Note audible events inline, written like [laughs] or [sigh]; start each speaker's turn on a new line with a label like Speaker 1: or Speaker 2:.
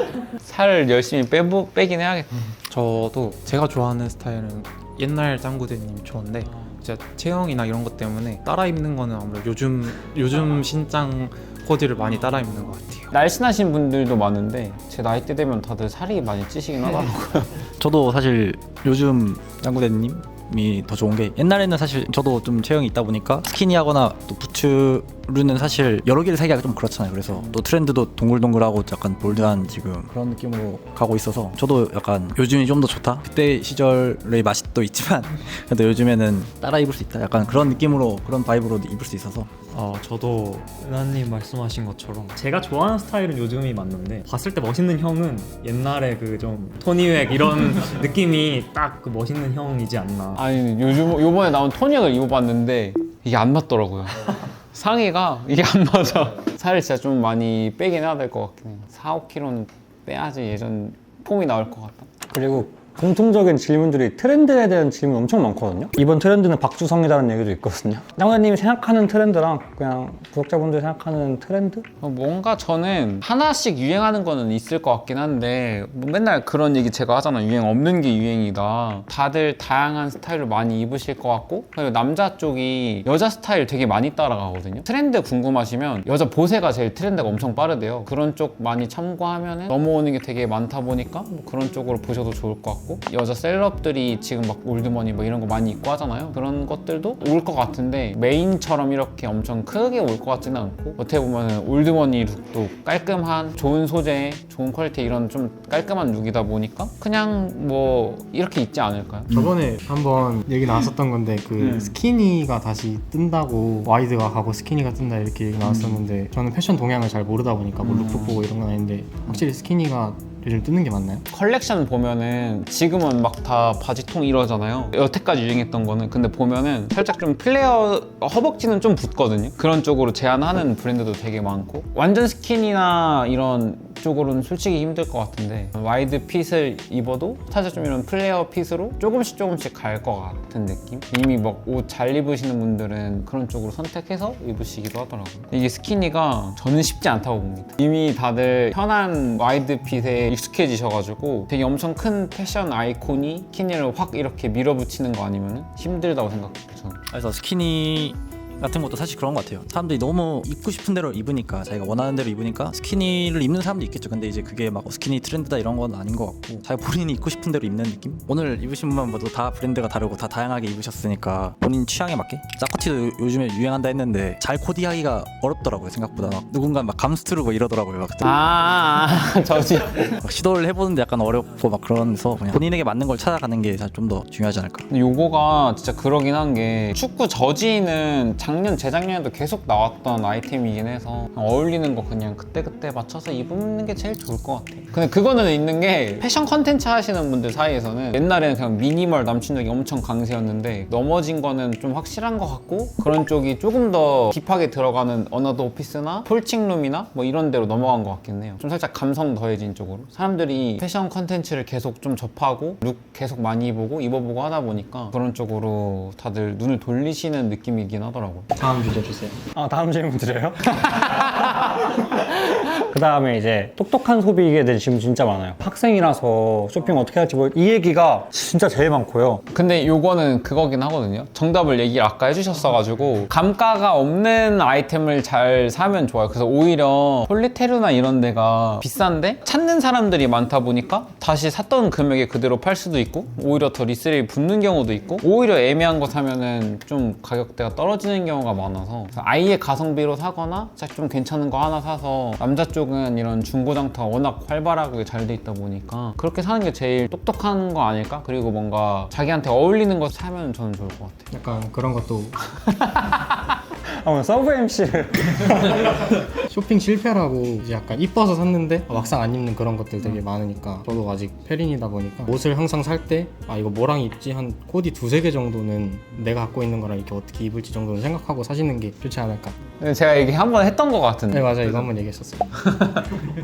Speaker 1: 살을 열심히 빼보, 빼긴 해야겠다.
Speaker 2: 저도 제가 좋아하는 스타일은 옛날 짱구대님이 좋은데 진짜 체형이나 이런 것 때문에 따라 입는 거는 아무래도 요즘 요즘 신장 코디를 많이 따라 입는 것 같아요.
Speaker 1: 날씬하신 분들도 많은데 제 나이 때 되면 다들 살이 많이 찌시긴 하더라고요. [laughs]
Speaker 3: 저도 사실 요즘 짱구대님이 더 좋은 게 옛날에는 사실 저도 좀 체형이 있다 보니까 스키니하거나 또 부츠 류는 사실 여러 개를 사기가 좀 그렇잖아요. 그래서 또 트렌드도 동글동글하고 약간 볼드한 지금 그런 느낌으로 가고 있어서 저도 약간 요즘이 좀 더 좋다. 그때 시절의 맛이 또 있지만 [laughs] 그래도 요즘에는 따라 입을 수 있다. 약간 그런 느낌으로 그런 바이브로 입을 수 있어서
Speaker 4: 어, 저도 은하님 말씀하신 것처럼 제가 좋아하는 스타일은 요즘이 맞는데 봤을 때 멋있는 형은 옛날에 그 좀 토니웩 이런 [laughs] 느낌이 딱 그 멋있는 형이지 않나.
Speaker 1: 아니 요즘 요번에 나온 토닉을 입어봤는데 이게 안 맞더라고요. [laughs] 상의가 이게 안 맞아. 살을 진짜 좀 많이 빼긴 해야 될 것 같긴 해요. 4, 5kg는 빼야지 예전 폼이 나올 것 같다.
Speaker 5: 그리고 공통적인 질문들이 트렌드에 대한 질문 엄청 많거든요. 이번 트렌드는 박주성이라는 얘기도 있거든요. 장관님이 생각하는 트렌드랑 그냥 구독자분들이 생각하는 트렌드?
Speaker 1: 어, 뭔가 저는 하나씩 유행하는 거는 있을 것 같긴 한데 뭐 맨날 그런 얘기 제가 하잖아요 유행 없는 게 유행이다 다들 다양한 스타일을 많이 입으실 것 같고 그리고 남자 쪽이 여자 스타일 되게 많이 따라가거든요 트렌드 궁금하시면 여자 보세가 제일 트렌드가 엄청 빠르대요 그런 쪽 많이 참고하면 넘어오는 게 되게 많다 보니까 뭐 그런 쪽으로 보셔도 좋을 것 같고 여자 셀럽들이 지금 막 올드머니 뭐 이런 거 많이 입고 하잖아요. 그런 것들도 올 것 같은데 메인처럼 이렇게 엄청 크게 올 것 같지는 않고 어떻게 보면 올드머니 룩도 깔끔한 좋은 소재 좋은 퀄리티 이런 좀 깔끔한 룩이다 보니까 그냥 뭐 이렇게 입지 않을까요?
Speaker 6: 저번에 한번 얘기 나왔었던 건데 그 스키니가 다시 뜬다고 와이드가 가고 스키니가 뜬다 이렇게 얘기 나왔었는데 저는 패션 동향을 잘 모르다 보니까 뭐 룩북 보고 이런 건 아닌데 확실히 스키니가 요즘 뜨는 게 맞나요?
Speaker 1: 컬렉션 보면은 지금은 막 다 바지통 이러잖아요. 여태까지 유행했던 거는 근데 보면은 살짝 좀 플레어 허벅지는 좀 붙거든요. 그런 쪽으로 제한하는 브랜드도 되게 많고 완전 스키니나 이런 쪽으로는 솔직히 힘들 것 같은데 와이드 핏을 입어도 사실 좀 이런 플레어 핏으로 조금씩 조금씩 갈 것 같은 느낌? 이미 막 옷 잘 입으시는 분들은 그런 쪽으로 선택해서 입으시기도 하더라고요. 이게 스키니가 저는 쉽지 않다고 봅니다. 이미 다들 편한 와이드 핏에 익숙해지셔가지고 되게 엄청 큰 패션 아이콘이 스키니를 확 이렇게 밀어붙이는 거 아니면 힘들다고 생각해요. 저는.
Speaker 3: 그래서 스키니 같은 것도 사실 그런 것 같아요. 사람들이 너무 입고 싶은 대로 입으니까 자기가 원하는 대로 입으니까 스키니를 입는 사람도 있겠죠. 근데 이제 그게 막 스키니 트렌드다 이런 건 아닌 것 같고 자기 본인이 입고 싶은 대로 입는 느낌? 오늘 입으신 분만 봐도 다 브랜드가 다르고 다 다양하게 입으셨으니까 본인 취향에 맞게 짜코티도 요- 요즘에 유행한다 했는데 잘 코디하기가 어렵더라고요 생각보다 막 누군가 막 감스트르고 이러더라고요 막 그때
Speaker 1: 아, 아, [laughs] 저지.
Speaker 3: 막 시도를 해보는데 약간 어렵고 막 그러면서 그냥 본인에게 맞는 걸 찾아가는 게 좀 더 중요하지 않을까
Speaker 1: 근데 요거가 진짜 그러긴 한 게 축구 저지는 작년 재작년에도 계속 나왔던 아이템이긴 해서 어울리는 거 그냥 그때그때 맞춰서 입는 게 제일 좋을 것 같아 근데 그거는 있는 게 패션 컨텐츠 하시는 분들 사이에서는 옛날에는 그냥 미니멀 남친룩이 엄청 강세였는데 넘어진 거는 좀 확실한 것 같고 그런 쪽이 조금 더 딥하게 들어가는 어나더 오피스나 폴칭룸이나 뭐 이런 데로 넘어간 것 같긴 해요. 좀 살짝 감성 더해진 쪽으로. 사람들이 패션 컨텐츠를 계속 좀 접하고 룩 계속 많이 입어보고 입어보고 하다 보니까 그런 쪽으로 다들 눈을 돌리시는 느낌이긴 하더라고요
Speaker 6: 다음 주제 주세요.
Speaker 5: 아 다음 질문 드려요? [laughs] 그 다음에 이제 똑똑한 소비에 대한 질문 진짜 많아요. 학생이라서 쇼핑 어떻게 할지 뭐 이 얘기가 진짜 제일 많고요.
Speaker 1: 근데 요거는 그거긴 하거든요. 정답을 얘기를 아까 해주셨어가지고 감가가 없는 아이템을 잘 사면 좋아요. 그래서 오히려 폴리테르나 이런 데가 비싼데 찾는 사람들이 많다 보니까 다시 샀던 금액에 그대로 팔 수도 있고 오히려 더 리셀이 붙는 경우도 있고 오히려 애매한 거 사면은 좀 가격대가 떨어지는 경우가 많아서 아예 가성비로 사거나 좀 괜찮은 거 하나 사서 남자 쪽은 이런 중고장터가 워낙 활발하게 잘 돼 있다 보니까 그렇게 사는 게 제일 똑똑한 거 아닐까? 그리고 뭔가 자기한테 어울리는 거 사면 저는 좋을 것 같아요.
Speaker 6: 약간 그런 것도 [laughs]
Speaker 5: 아 오늘 서브 MC를. [laughs]
Speaker 6: 쇼핑 실패라고 이제 약간 이뻐서 샀는데 막상 안 입는 그런 것들 되게 많으니까 저도 아직 페린이다 보니까 옷을 항상 살 때 아 이거 뭐랑 입지? 한 코디 두세 개 정도는 내가 갖고 있는 거랑 이렇게 어떻게 입을지 정도는 생각하고 사시는 게 좋지 않을까.
Speaker 1: 근데 제가 얘기 한 번 했던 것 같은데.
Speaker 6: 네 맞아요. 이거 한번 얘기했었어요.